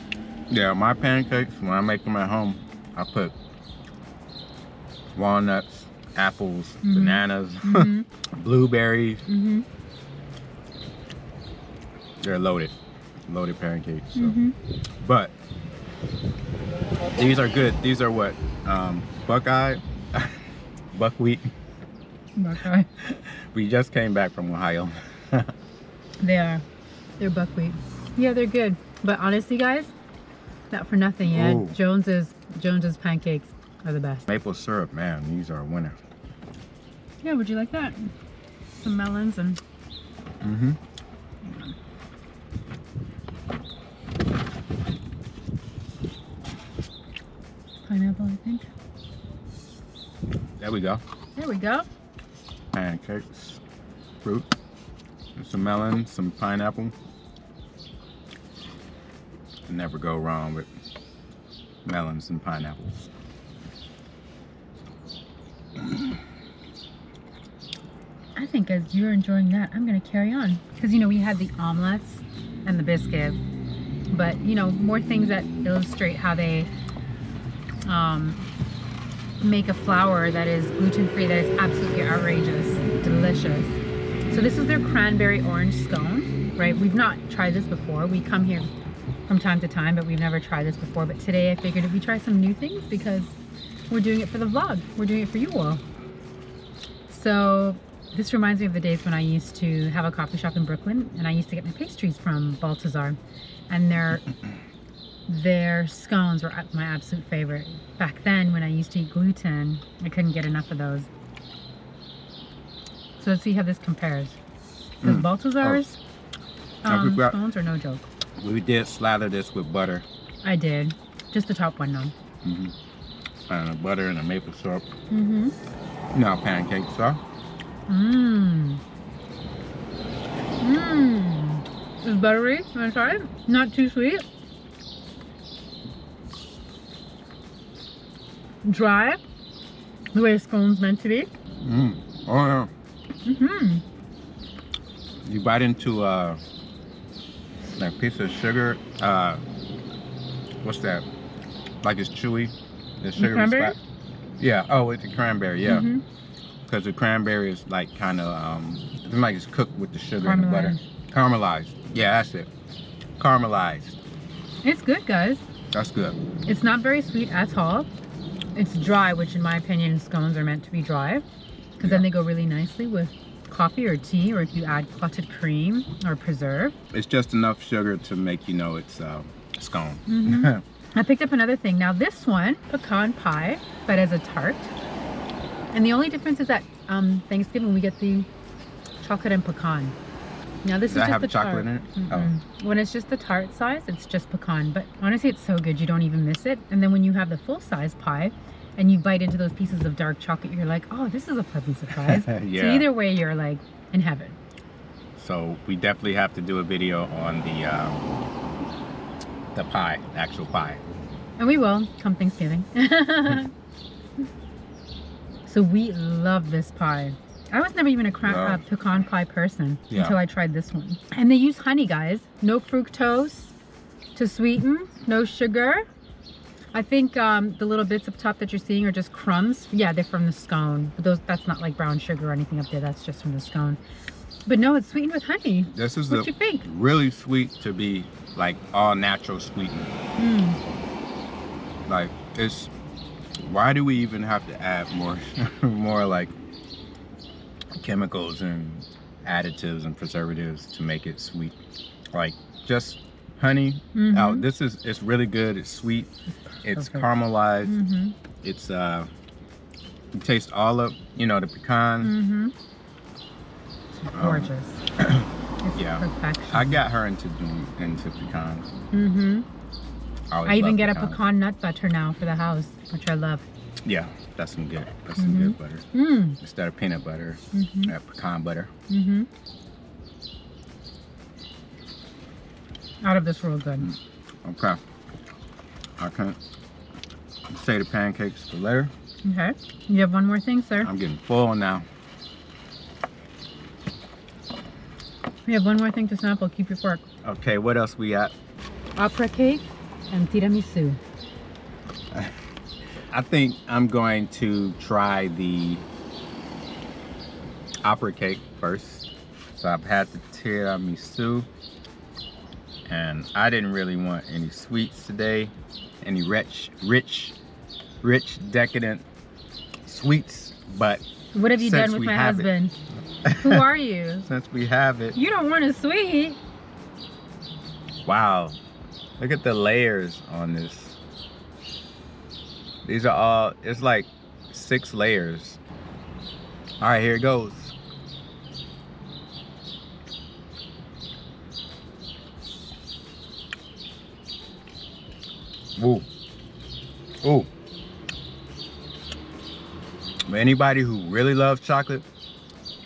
yeah, my pancakes, when I make them at home, I put walnuts, apples, Mhm. bananas, Mm-hmm. blueberries. mm-hmm. They're loaded. Loaded pancakes. So. Mm-hmm. But these are good. These are what? Um, Buckeye, buckwheat. Buckeye. We just came back from Ohio. They are. They're buckwheat. Yeah, they're good. But honestly, guys, not for nothing yet. Ooh. Jones's Jones's pancakes are the best. Maple syrup, man, these are a winner. Yeah, would you like that? Some melons and Mm-hmm. pineapple, I think. There we go. There we go. Pancakes, fruit, some melon, some pineapple. Never go wrong with melons and pineapples. I think as you're enjoying that, I'm gonna carry on. Because you know, we had the omelets and the biscuit, but you know, more things that illustrate how they um, make a flour that is gluten-free, that is absolutely outrageous, delicious. So this is their cranberry orange scone, right? We've not tried this before. We come here from time to time, but we've never tried this before. But today I figured if we try some new things because we're doing it for the vlog. We're doing it for you all. So this reminds me of the days when I used to have a coffee shop in Brooklyn and I used to get my pastries from Balthazar and their their scones were my absolute favorite. Back then when I used to eat gluten, I couldn't get enough of those. So let's see how this compares. Because Mm. Balthazar's I um, scones are no joke. We did slather this with butter. I did. Just the top one though. Mm-hmm. And a butter and a maple syrup. Mm-hmm. You know how pancakes are. Mmm. Mmm. It's buttery. Want to try it? Not too sweet. Dry. The way a scone's meant to be. Mm. Oh yeah. Mm-hmm. You bite into uh, like piece of sugar. Uh, what's that? Like it's chewy. The sugar cranberry? spot. Yeah. Oh, it's a cranberry. Yeah. Because the cranberry is like kind of um, it's like it's cooked with the sugar and the butter. Caramelized. Caramelized. Yeah, that's it. Caramelized. It's good, guys. That's good. It's not very sweet at all. It's dry, which in my opinion, scones are meant to be dry. Because then they go really nicely with coffee or tea, or if you add clotted cream or preserve. It's just enough sugar to make you know it's uh, scone. Mhm. I picked up another thing. Now this one, pecan pie, but as a tart. And the only difference is that um, Thanksgiving we get the chocolate and pecan. Now this Does is that just have the chocolate tart. in it? Oh. Mm-mm. When it's just the tart size, it's just pecan. But honestly, it's so good you don't even miss it. And then when you have the full size pie, and you bite into those pieces of dark chocolate, you're like, oh, this is a pleasant surprise. yeah. So either way, you're like in heaven. So we definitely have to do a video on the um, the pie, the actual pie. And we will come Thanksgiving. so we love this pie. I was never even a uh, pecan pie person Yeah. until I tried this one. And they use honey, guys. No fructose to sweeten, no sugar. I think um, the little bits up top that you're seeing are just crumbs. Yeah, they're from the scone. But those that's not like brown sugar or anything up there. That's just from the scone. But no, it's sweetened with honey. This is What the you think? really sweet to be like all natural sweetened. Mm. Like it's why do we even have to add more more like chemicals and additives and preservatives to make it sweet? Like just honey. Mhm. Oh, this is it's really good. It's sweet. It's Perfect. caramelized. Mhm. It's uh you taste all of you know the pecan. Mm-hmm. Um, Gorgeous. it's yeah. perfection. I got her into doing into pecans. Mm-hmm. always I even get a pecan nut butter now for the house, which I love. Yeah, that's some good. That's some Mhm. good butter. Mm. Instead of peanut butter, Mm-hmm. uh, pecan butter. Mm-hmm. Out of this world good. Okay. I can't say the pancakes for later. Okay. You have one more thing, sir? I'm getting full now. We have one more thing to sample. Keep your fork. Okay, what else we got? Opera cake and tiramisu. I think I'm going to try the opera cake first. So I've had the tiramisu and I didn't really want any sweets today. Any rich, rich, rich, decadent sweets. But What have you done with my have it. husband? Who are you? since we have it, You don't want a sweet. Wow. Look at the layers on this. These are all, it's like six layers. All right, here it goes. Ooh. Ooh. But anybody who really loves chocolate,